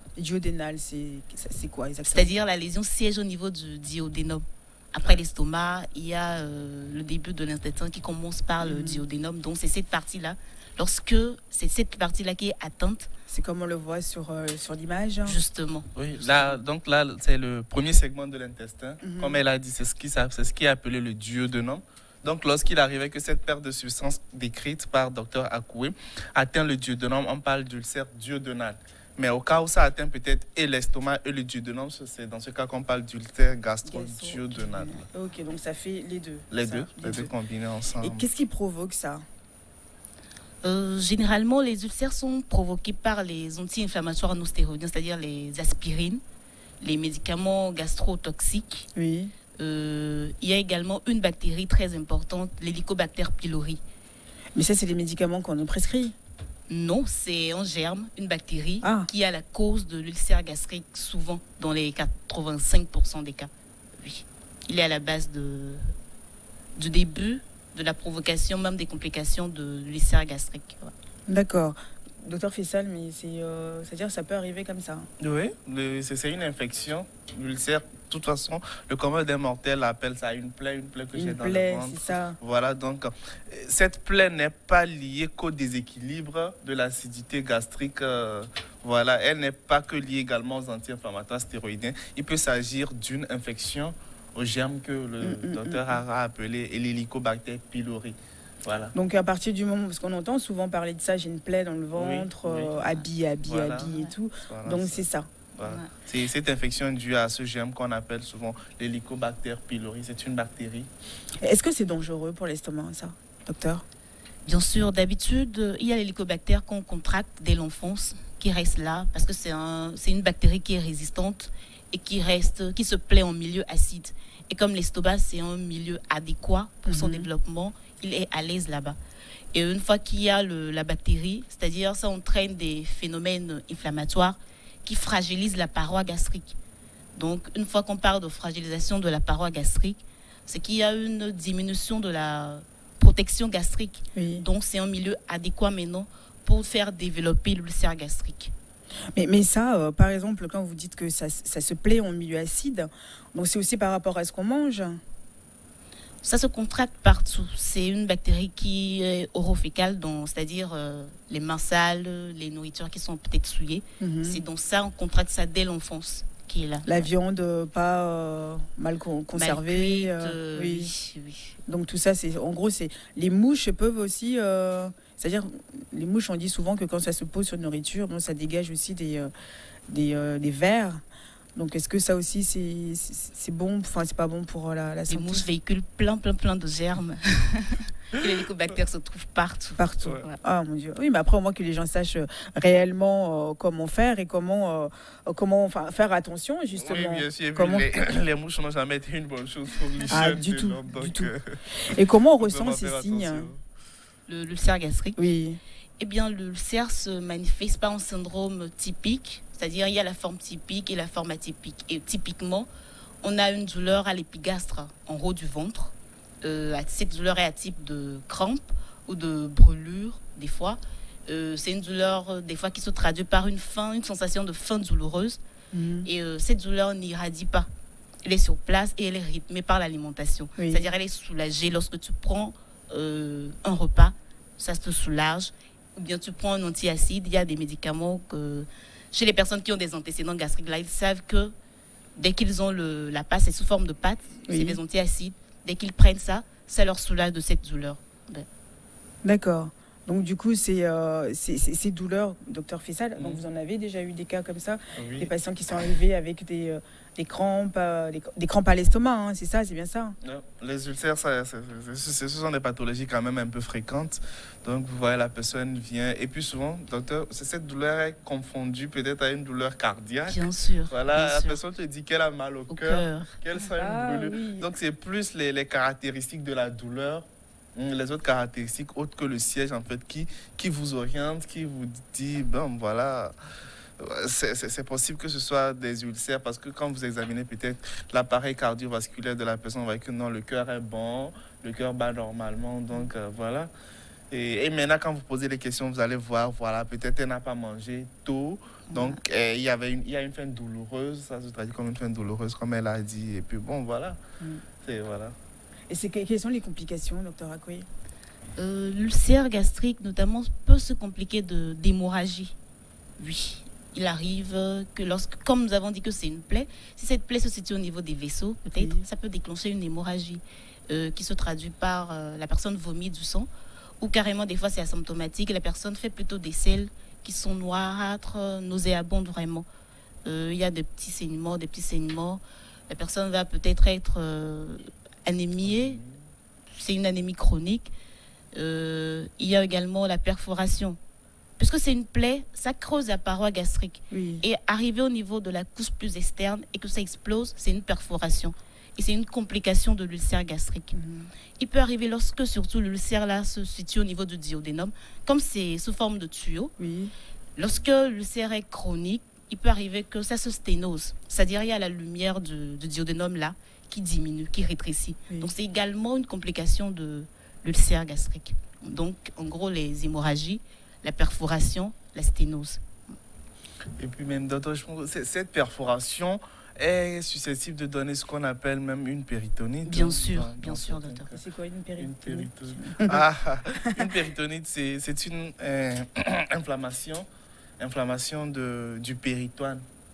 Duodénal, c'est quoi exactement? C'est-à-dire la lésion siège au niveau du duodénum. Après l'estomac, il y a euh, le début de l'intestin qui commence par le mm. duodénum. Donc c'est cette partie-là. Lorsque c'est cette partie-là qui est atteinte, c'est comme on le voit sur, euh, sur l'image. Hein. Justement. Oui, là, donc là, c'est le premier segment de l'intestin. Mhm. Comme elle a dit, c'est ce, qui, ce qui est appelé le duodénum. Donc, lorsqu'il arrivait que cette perte de substance décrite par Dr Akoué atteint le duodénum, on parle d'ulcère duodénal. Mais au cas où ça atteint peut-être et l'estomac et le duodénum, c'est dans ce cas qu'on parle d'ulcère gastro-duodénal. Ok, donc ça fait les deux. Les deux, les, deux combinés ensemble. Et qu'est-ce qui provoque ça? Euh, généralement, les ulcères sont provoqués par les anti-inflammatoires non stéroïdiens, c'est-à-dire les aspirines, les médicaments gastrotoxiques. Oui. Euh, il y a également une bactérie très importante, l'hélicobacter pylori. Mais ça, c'est les médicaments qu'on nous prescrit Non, c'est un germe, une bactérie ah. qui a la cause de l'ulcère gastrique, souvent dans les 85% des cas. Oui. Il est à la base de, du début de la provocation, même des complications de l'ulcère gastrique. D'accord. Docteur Fissal, mais c'est, euh, à dire que ça peut arriver comme ça. Oui, c'est une infection. L'ulcère, de toute façon, le commun des mortels appelle ça une plaie, une plaie que j'ai dans le ventre. c'est ça. Voilà, donc cette plaie n'est pas liée qu'au déséquilibre de l'acidité gastrique. Euh, voilà, elle n'est pas que liée également aux anti-inflammatoires stéroïdiens. Il peut s'agir d'une infection au germe que le mm, mm, docteur mm, a appelé l'hélicobacter pylori. Voilà. Donc à partir du moment, parce qu'on entend souvent parler de ça, j'ai une plaie dans le ventre, euh, habillé, habillé, habillé et tout. Donc c'est ça. C'est cette infection due à ce germe qu'on appelle souvent l'hélicobacter pylori. C'est une bactérie. Est-ce que c'est dangereux pour l'estomac, ça, docteur? Bien sûr, d'habitude, il y a l'hélicobacter qu'on contracte dès l'enfance, qui reste là, parce que c'est un, une bactérie qui est résistante et qui reste, qui se plaît en milieu acide. Et comme l'estomac, c'est un milieu adéquat pour son mhm. développement, il est à l'aise là-bas. Et une fois qu'il y a le, la bactérie, c'est-à-dire ça entraîne des phénomènes inflammatoires qui fragilisent la paroi gastrique. Donc, une fois qu'on parle de fragilisation de la paroi gastrique, c'est qu'il y a une diminution de la protection gastrique. Donc, c'est un milieu adéquat maintenant pour faire développer l'ulcère gastrique. Mais, mais ça, euh, par exemple, quand vous dites que ça, ça se plaît en milieu acide, donc c'est aussi par rapport à ce qu'on mange Ça se contracte partout. C'est une bactérie qui est orofécale, c'est-à-dire euh, les mains sales, les nourritures qui sont peut-être souillées. Mhm. C'est donc ça, on contracte ça dès l'enfance. Qui est là. La viande euh, pas euh, mal conservée. oui. oui. Donc tout ça, c'est en gros, c'est les mouches peuvent aussi, c'est-à-dire les mouches, on dit souvent que quand ça se pose sur une nourriture, ça dégage aussi des des, des vers. Donc est-ce que ça aussi c'est bon, enfin c'est pas bon pour la, la santé Les mouches véhiculent plein plein plein de germes. les hélicobactères se trouvent partout. Partout. Ah mon dieu. Oui, mais après au moins que les gens sachent euh, réellement euh, comment faire et comment euh, comment enfin, faire attention justement. Oui, bien sûr. Comment... Les, les, mouches n'ont jamais été une bonne chose pour les Ah du tout, du tout. Et comment on ressent ces signes Le, gastrique. Oui. Eh bien, le se manifeste pas en syndrome typique c'est-à-dire, il y a la forme typique et la forme atypique. Et typiquement, on a une douleur à l'épigastre, en haut du ventre. Euh, cette douleur est à type de crampe ou de brûlure, des fois. Euh, c'est une douleur, euh, des fois, qui se traduit par une faim, une sensation de faim douloureuse. Mhm. Et cette douleur n'irradie pas. Elle est sur place et elle est rythmée par l'alimentation. C'est-à-dire, elle est soulagée lorsque tu prends un repas, ça te soulage. Ou bien tu prends un antiacide, il y a des médicaments que chez les personnes qui ont des antécédents gastriques, là, ils savent que dès qu'ils ont le, la pâte, c'est sous forme de pâte, c'est des antiacides. Dès qu'ils prennent ça, ça leur soulage de cette douleur. D'accord. Donc du coup, c'est euh, ces douleurs, docteur Fissal, donc mm. vous en avez déjà eu des cas comme ça, des patients qui sont arrivés avec des, euh, des crampes, euh, des, crampes à l'estomac, hein, c'est ça, c'est bien ça? Les ulcères, ça, ce sont des pathologies quand même un peu fréquentes. Donc, vous voyez, la personne vient. Et puis souvent, docteur, cette douleur est confondue peut-être à une douleur cardiaque. Bien sûr. Voilà, la personne te dit qu'elle a mal au, cœur, qu'elle sent une ah brûlure. Donc, c'est plus les, les caractéristiques de la douleur les autres caractéristiques autres que le siège en fait qui, qui vous oriente, qui vous dit bon voilà c'est possible que ce soit des ulcères parce que quand vous examinez peut-être l'appareil cardiovasculaire de la personne, on voit que non, le cœur est bon, le cœur bat normalement, donc euh, voilà. Et, maintenant, quand vous posez les questions, vous allez voir, voilà, peut-être elle n'a pas mangé tôt, donc euh, il y avait une, il y a une fin douloureuse, ça se traduit comme une fin douloureuse, comme elle a dit, et puis bon, voilà. Mm. C'est voilà. Et quelles sont les complications, docteur Akoye euh, L'ulcère gastrique, notamment, peut se compliquer d'hémorragie. Oui, il arrive que lorsque, comme nous avons dit que c'est une plaie, si cette plaie se situe au niveau des vaisseaux, peut-être, ça peut déclencher une hémorragie euh, qui se traduit par euh, la personne vomit du sang, ou carrément des fois c'est asymptomatique, la personne fait plutôt des selles qui sont noirâtres, nauséabondes vraiment. Euh, il y a des petits saignements, des petits saignements. La personne va peut-être être, anémiée, c'est une anémie chronique. il y a également la perforation puisque c'est une plaie, ça creuse la paroi gastrique. Et arriver au niveau de la couche plus externe et que ça explose, c'est une perforation. Et c'est une complication de l'ulcère gastrique. Mhm. Il peut arriver lorsque surtout l'ulcère là se situe au niveau du duodénum, comme c'est sous forme de tuyau. Lorsque l'ulcère est chronique, il peut arriver que ça se sténose. C'est-à-dire il y a la lumière du, du duodénum là qui diminue, qui rétrécit. Donc c'est également une complication de l'ulcère gastrique. Donc en gros les hémorragies la perforation, la sténose. Et puis même, d'autres, cette perforation est susceptible de donner ce qu'on appelle même une péritonite. Bien sûr, bien sûr, docteur. C'est quoi une péritonite? Ah, Une péritonite, c'est une euh, inflammation, inflammation de, du péritoine.